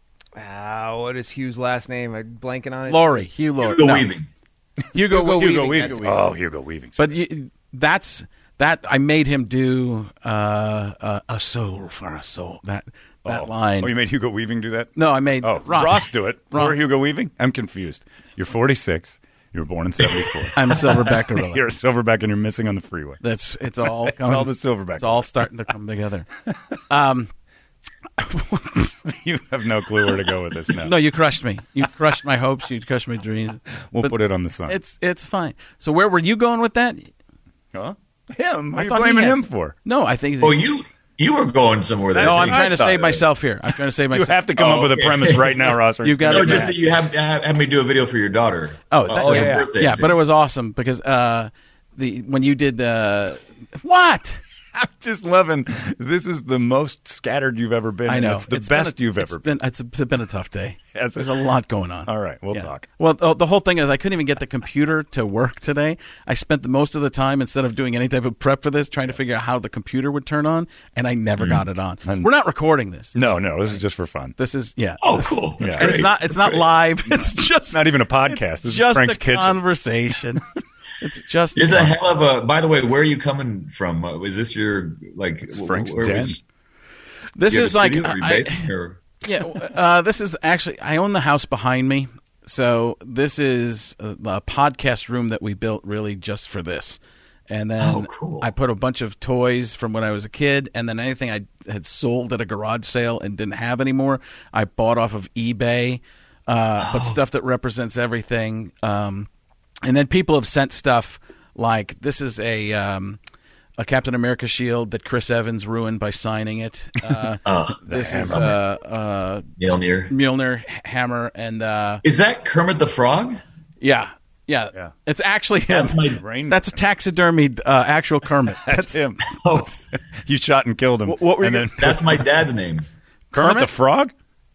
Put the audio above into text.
yeah. uh, what is Hugh's last name? I'm blanking on it. Laurie, Hugh Laurie, The No, weaving. Hugo, Hugo Weaving. Weaving, Weaving. that's it. Oh, Hugo Weaving. But you, that's that. I made him do uh, uh, a soul for a soul. That that oh. line. Oh, you made Hugo Weaving do that? no, I made Oh, Ross. Ross, do it. Ross. Or Hugo Weaving? I'm confused. You're 46. You were born in 74. I'm Silverback Gorilla. you're a silverback and you're missing on the freeway. That's it's all It's coming, all the silverback. It's all starting to come together. You have no clue where to go with this now. No, you crushed me. You crushed my hopes. You crushed my dreams. we'll but put it on the sign. It's it's fine. So where were you going with that? huh? Him? What I are you thought he blaming had- him for? No, I think. Oh, you you were going somewhere there. no, I'm too. trying to thought save of it. myself here. I'm trying to save You myself. have to come Oh, up with a okay. premise right now, Ross. or You've got it's No, it, gonna be just man. that you have, have have me do a video for your daughter. Oh, Uh, that- her yeah, birthday, yeah. too. But it was awesome because uh, the when you did uh, what? bad. I'm just loving. This is the most scattered you've ever been. I and know It's the been best a- you've it's ever been. been. It's been a tough day. Yes. There's a lot going on. All right, we'll Yeah. talk. Well, the, the whole thing is I couldn't even get the computer to work today. I spent the most of the time instead of doing any type of prep for this trying to figure out how the computer would turn on, and I never Mm-hmm. got it on. We're not recording this. No, no, this is just for fun. This is yeah. Oh, cool. That's Yeah. And great. it's not. It's That's not great. live. It's just Not even a it's podcast. This just is Frank's a kitchen. conversation. it's just It's a hell of a. By the way, where are you coming from? Uh, Is this your like w- Frank's where den. was- this you have is a like studio or your I- basement or- yeah. Uh, this is actually I own the house behind me, so this is a, a podcast room that we built really just for this. And then Oh, cool. I put a bunch of toys from when I was a kid, and then anything I had sold at a garage sale and didn't have anymore, I bought off of eBay. Uh, Oh. But stuff that represents everything. Um, and then people have sent stuff like this is a um, a Captain America shield that Chris Evans ruined by signing it. Uh, this is uh, uh, Mjolnir. Mjolnir h- hammer and uh, Is that Kermit the Frog? yeah, yeah, Yeah. It's actually him. That's, That's my. Rain- a taxidermied uh, actual Kermit. That's him. you shot and killed him. Oh. Wh- what were and you- then That's my dad's name. Kermit the Frog?